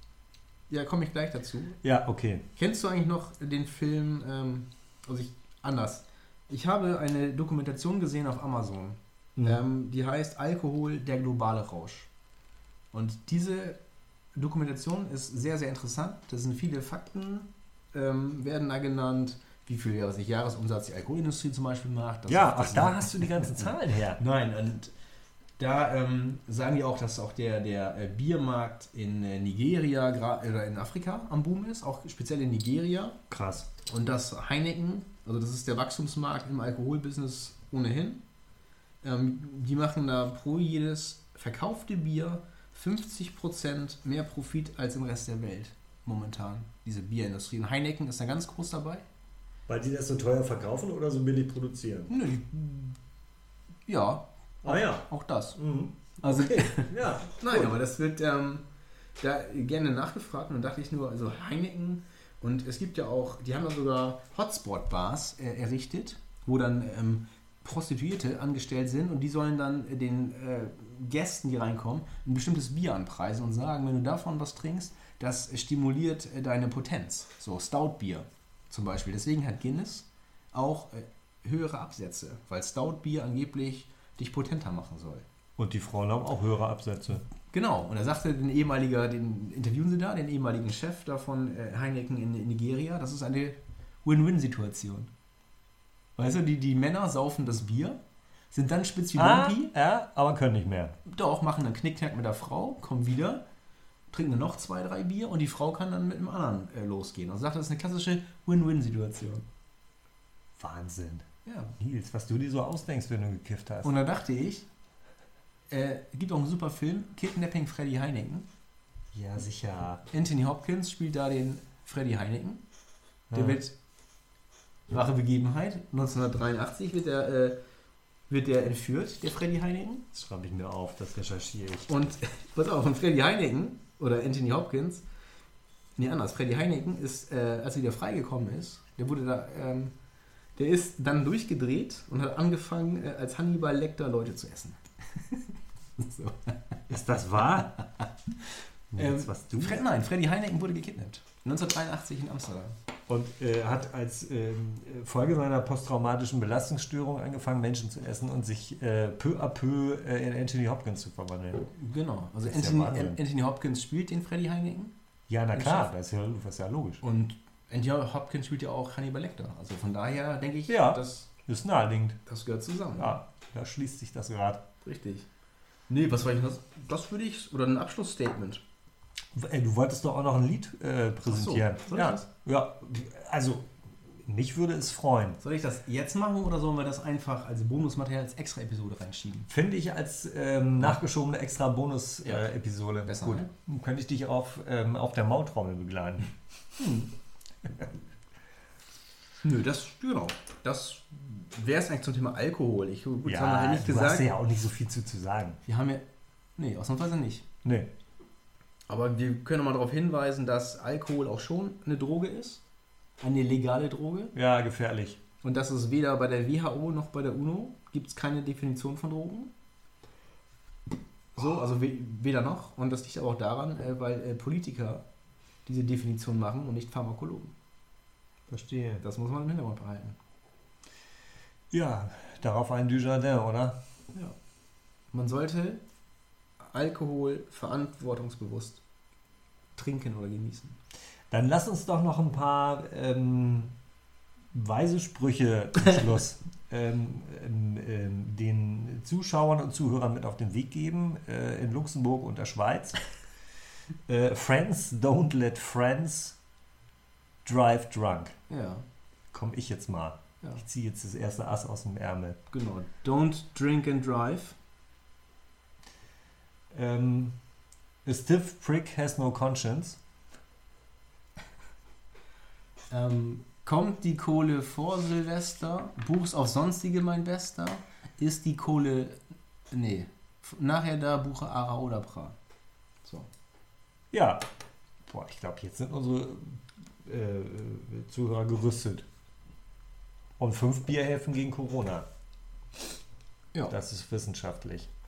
ja, komme ich gleich dazu, Ja, okay. Kennst du eigentlich noch den Film, ähm, also ich, anders. Ich habe eine Dokumentation gesehen auf Amazon, Mhm. ähm, die heißt Alkohol, der globale Rausch. Und diese Dokumentation ist sehr, sehr interessant. Das sind viele Fakten, ähm, werden da genannt, wie viel ja, was nicht, Jahresumsatz die Alkoholindustrie zum Beispiel macht. Das- ja, das- ach, da hast du die ganzen Zahlen her. Nein, und da ähm, sagen die auch, dass auch der, der äh, Biermarkt in äh, Nigeria gra- oder in Afrika am Boom ist, auch speziell in Nigeria. Krass. Und das Heineken, also das ist der Wachstumsmarkt im Alkoholbusiness ohnehin. Ähm, die machen da pro jedes verkaufte Bier 50% mehr Profit als im Rest der Welt momentan, diese Bierindustrie. Und Heineken ist da ganz groß dabei. Weil die das so teuer verkaufen oder so billig produzieren? Nö, ja, Ah ja. auch das. Mhm. Also, Okay. ja. Nein, aber das wird ähm, da gerne nachgefragt und dann dachte ich nur, also Heineken und es gibt ja auch, die haben da sogar Hotspot-Bars äh, errichtet, wo dann ähm, Prostituierte angestellt sind und die sollen dann äh, den äh, Gästen, die reinkommen, ein bestimmtes Bier anpreisen und sagen, wenn du davon was trinkst, das stimuliert äh, deine Potenz. So Stout-Bier zum Beispiel. Deswegen hat Guinness auch äh, höhere Absätze, weil Stout-Bier angeblich dich potenter machen soll. Und die Frauen haben auch höhere Absätze. Genau, und er sagte den ehemaliger, den interviewen sie da, den ehemaligen Chef da von äh, Heineken in, in Nigeria, das ist eine Win-Win-Situation. Weißt du, die, die Männer saufen das Bier, sind dann Ah. Spitzilumpi, ja, aber können nicht mehr. doch, machen dann Knickknack mit der Frau, kommen wieder, trinken noch zwei, drei Bier und die Frau kann dann mit dem anderen äh, losgehen. Und sagt, das ist eine klassische Win-Win-Situation. Wahnsinn. Ja. Nils, was du dir so ausdenkst, wenn du gekifft hast. Und da dachte ich, äh, gibt auch einen super Film, Kidnapping Freddy Heineken. ja, sicher. Anthony Hopkins spielt da den Freddy Heineken. Der Ja. wird wahre Begebenheit. 1983 wird er, äh, wird er entführt, der Freddy Heineken. Das schreibe ich mir auf, das recherchiere ich. Und pass auf, und Freddy Heineken oder Anthony Hopkins, nee, anders, Freddy Heineken ist, äh, als er wieder freigekommen ist, der wurde da, ähm, der ist dann durchgedreht und hat angefangen, äh, als Hannibal Lecter Leute zu essen. so. Ist das wahr? Ähm, Fred, nein, Freddy Heineken wurde gekidnappt. 1983 in Amsterdam. Und äh, hat als ähm, Folge seiner posttraumatischen Belastungsstörung angefangen, Menschen zu essen und sich äh, peu à peu äh, in Anthony Hopkins zu verwandeln. Genau. Also Das ist Anthony, ja Wahnsinn. Anthony Hopkins spielt den Freddy Heineken. Ja, na klar, Chef. das ist ja, das ist ja logisch. Und Anthony Hopkins spielt ja auch Hannibal Lecter. Also von daher denke ich, Ja. das, Ist naheliegend. das gehört zusammen. Ja, da schließt sich das Rad. Richtig. Nee, was war ich denn das? Das würde ich, oder ein Abschlussstatement. Ey, Äh, du wolltest doch auch noch ein Lied äh, präsentieren. Ach so, soll ich ja. das? ja, also mich würde es freuen. Soll ich das jetzt machen oder sollen wir das einfach als Bonusmaterial, als extra Episode reinschieben? Finde ich als ähm, nachgeschobene extra Bonus-Episode. Besser, Gut. ne? Dann Könnte ich dich auf, ähm, auf der Maultrommel begleiten. Nö, das, genau. Das wäre es eigentlich zum Thema Alkohol. Ich, gut, das haben wir ja, halt nicht du hast gesagt. ja auch nicht so viel zu, zu sagen. Wir haben ja. Nee, ausnahmsweise nicht. Nee. Aber wir können mal darauf hinweisen, dass Alkohol auch schon eine Droge ist. Eine legale Droge. Ja, gefährlich. Und dass es weder bei der WHO noch bei der UNO gibt es keine Definition von Drogen. So, also we- weder noch. Und das liegt aber auch daran, äh, weil äh, Politiker diese Definition machen und nicht Pharmakologen. Verstehe. Das muss man im Hintergrund behalten. Ja, darauf ein Dujardin, oder? Ja. Man sollte Alkohol verantwortungsbewusst trinken oder genießen. Dann lass uns doch noch ein paar ähm, weise Sprüche zum Schluss ähm, ähm, ähm, den Zuschauern und Zuhörern mit auf den Weg geben äh, in Luxemburg und der Schweiz. Äh, friends, don't let friends drive drunk. Ja, Komm ich jetzt mal. Ja. Ich ziehe jetzt das erste Ass aus dem Ärmel. genau. Don't drink and drive. Ähm, a stiff prick has no conscience. Ähm, kommt die Kohle vor Silvester? Buch's auf sonstige mein Bester? Ist die Kohle. Nee. F- Nachher da buche Ara oder Pra. So. Ja. Boah, ich glaube, jetzt sind unsere äh, äh, Zuhörer gerüstet. Und fünf Bier helfen gegen Corona. Ja. Das ist wissenschaftlich.